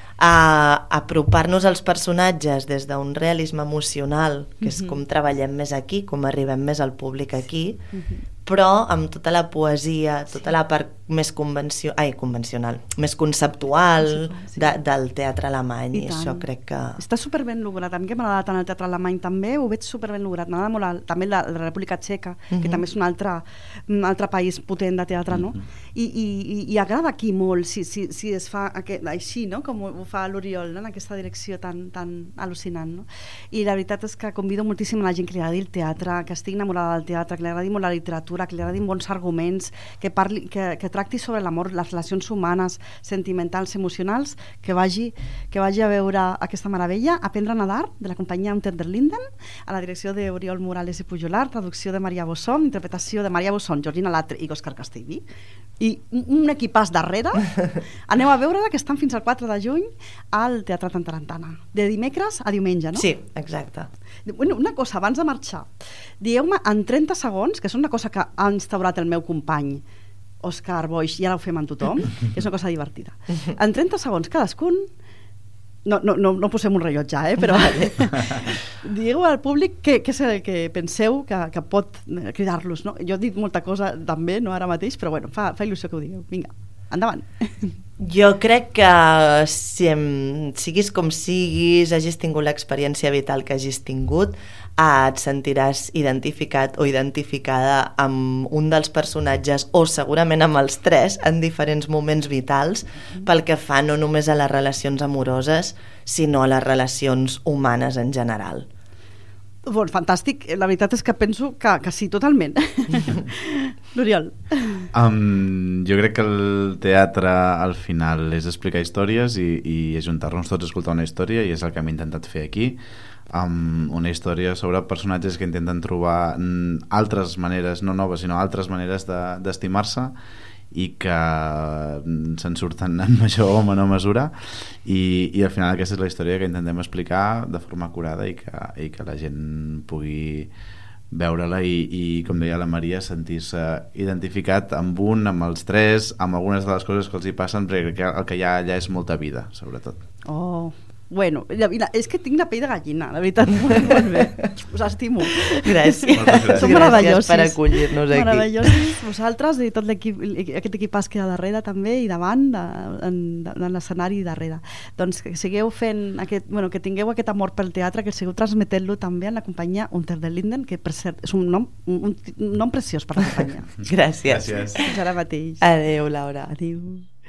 a apropar-nos als personatges des d'un realisme emocional, que és Mhm. com treballem més aquí, com arribem més al públic aquí, Mhm. Però amb tota la poesia, tota la part més convencio... Ai, convencional, més conceptual sí. de, del teatre alemany, i, I això crec que... Està superben lograt. A mi que m'agrada tant el teatre alemany també, ho veig superben lograt. M'agrada molt el, també la, la República Txeca, que Mhm. també és un altre, un altre país potent de teatre, no? I, i, i, i agrada aquí molt si, si, si es fa aquest, així, no? Com ho, ho fa l'Oriol, no? en aquesta direcció tan, tan al·lucinant. No? I la veritat és que convido moltíssim a la gent que li agradi el teatre, que estigui enamorada del teatre, que li agradi molt la literatura, que li agradin bons arguments, que, parli, que, que tracti sobre l'amor, les relacions humanes, sentimentals, emocionals, que vagi, que vagi a veure aquesta meravella, Aprendre a nedar, de la companyia Unter der Linden, a la direcció d'Oriol Morales i Pujolar, traducció de Maria Bosson, interpretació de Maria Bosson, Georgina Latre i Òscar Castellví, i un un equipàs darrere. Aneu a veure-la, que estan fins al 4 de juny al Teatre Tantarantana. De dimecres a diumenge, no? Sí, exacte. Bueno, una cosa, abans de marxar, dieu-me en 30 segons, que és una cosa que ha instaurat el meu company, Òscar Boix, i ara ho fem amb tothom, que és una cosa divertida. En 30 segons cadascun, no, no, no, no posem un rellotge, eh, però vale. digueu al públic què, què és el que penseu que, que pot cridar-los. No? Jo he dit molta cosa també, no ara mateix, però bueno, fa, fa il·lusió que ho digueu. Vinga, endavant. Jo crec que si em, siguis com siguis, hagis tingut l'experiència vital que hagis tingut, eh, et sentiràs identificat o identificada amb un dels personatges o segurament amb els tres en diferents moments vitals pel que fa no només a les relacions amoroses sinó a les relacions humanes en general. Bon, fantàstic. La veritat és que penso que, que sí, totalment. L'Oriol. Um, jo crec que el teatre al final és explicar històries i, i ajuntar-nos tots a escoltar una història i és el que hem intentat fer aquí amb una història sobre personatges que intenten trobar mm, altres maneres, no noves, sinó altres maneres d'estimar-se de, i que mm, se'n surten en major o menor mesura i, i al final aquesta és la història que intentem explicar de forma curada i que, i que la gent pugui veure-la i, i, com deia la Maria, sentir-se identificat amb un, amb els tres, amb algunes de les coses que els hi passen, perquè el que hi ha allà és molta vida, sobretot. Oh, Bueno, la, la, és que tinc la pell de gallina, la veritat, molt, molt bé. Us estimo. Gràcies. gràcies. Som meravellosos. per acollir-nos aquí. Meravellosos, vosaltres i tot l'equip, aquest equipàs que hi ha darrere també i davant, de, en, de, de l'escenari darrere. Doncs que sigueu fent aquest, bueno, que tingueu aquest amor pel teatre, que seguiu transmetent-lo també en la companyia Unter den Linden, que per cert és un nom, un, un nom preciós per la companyia. Gràcies. Gràcies. Fins ara mateix. Adéu, Laura. Adéu.